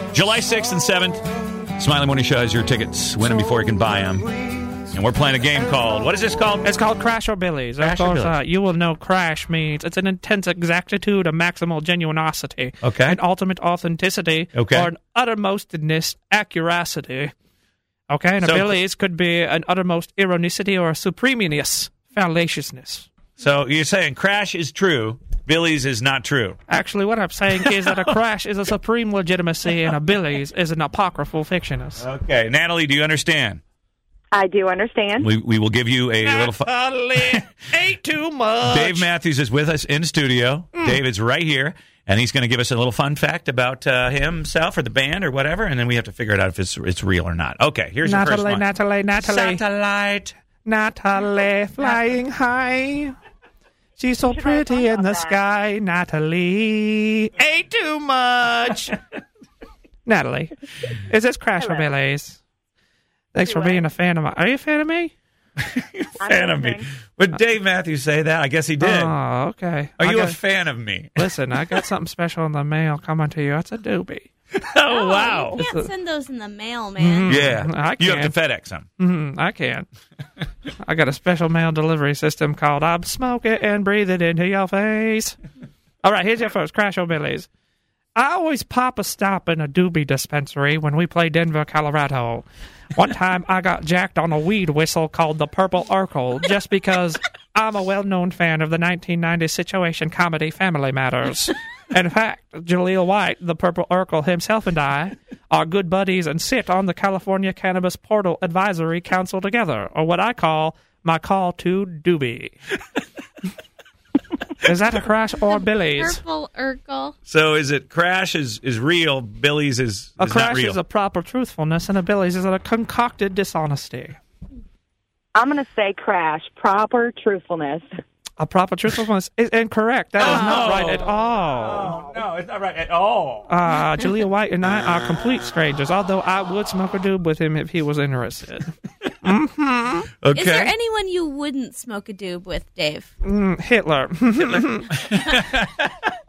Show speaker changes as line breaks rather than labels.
July 6th and 7th. Smiley Morning Show has your tickets. Win them before you can buy them. And we're playing a game called, what is this called?
It's called Crash or Billies.
Crash
of
or
course,
Billies.
Uh, you will know Crash means it's an intense exactitude, a maximal genuinosity,
Okay.
an ultimate authenticity,
Okay.
or an uttermostness, accuracy. Okay, and
So-
a Billies could be an uttermost ironicity or a supreminess, fallaciousness.
So you're saying Crash is true, Billy's is not true.
Actually, what I'm saying is that a Crash is a supreme legitimacy and a Billies is an apocryphal fictionist.
Okay, Natalie, do you understand?
I do understand.
We, we will give you a little. Fi-
Natalie, ain't too much.
Dave Matthews is with us in studio.
Mm.
David's right here, and he's going to give us a little fun fact about uh, himself or the band or whatever, and then we have to figure it out if it's it's real or not. Okay, here's the first
Natalie,
one.
Natalie, Natalie.
Satellite.
Natalie flying high. She's so pretty in the sky, Natalie. Ain't too much. Natalie, is this Crash for
Hello.
Billies? Thanks for
Hello.
being a fan of my. Are you a fan of me?
I'm
Fan of me.
listening.
Would Dave Matthews say that? I guess he did.
Oh, okay.
Are
I
you
got,
a fan of me? Oh,
Listen, I got something special in the mail coming to you. It's a doobie.
oh wow.
You can't send those in the mail, man.
Yeah,
I
you have
can.
to FedEx him.
Mm, I can. I got a special mail delivery system called I'm Smoke It and Breathe It Into Your Face. All right, here's your first Crash O'Billies. I always pop a stop in a doobie dispensary when we play Denver, Colorado. One time I got jacked on a weed whistle called the Purple Urkel just because I'm a well known fan of the 1990 situation comedy Family Matters. In fact, Jaleel White, the Purple Urkel himself, and I are good buddies and sit on the California Cannabis Portal Advisory Council together, or what I call my call to doobie. Is that a crash or Billy's?
Purple Urkel.
So is it Crash is is real? Billy's is,
A
is not
crash
real.
is a proper truthfulness, and a Billy's is a concocted dishonesty.
I'm going to say crash. Proper truthfulness.
A proper truthfulness is incorrect. That is not right at all.
oh no, it's not right at all.
Uh, Julia White and I are complete strangers, although I would smoke a doob with him if he was interested.
Okay.
Is there anyone you wouldn't smoke a doob with, Dave?
Mm, Hitler.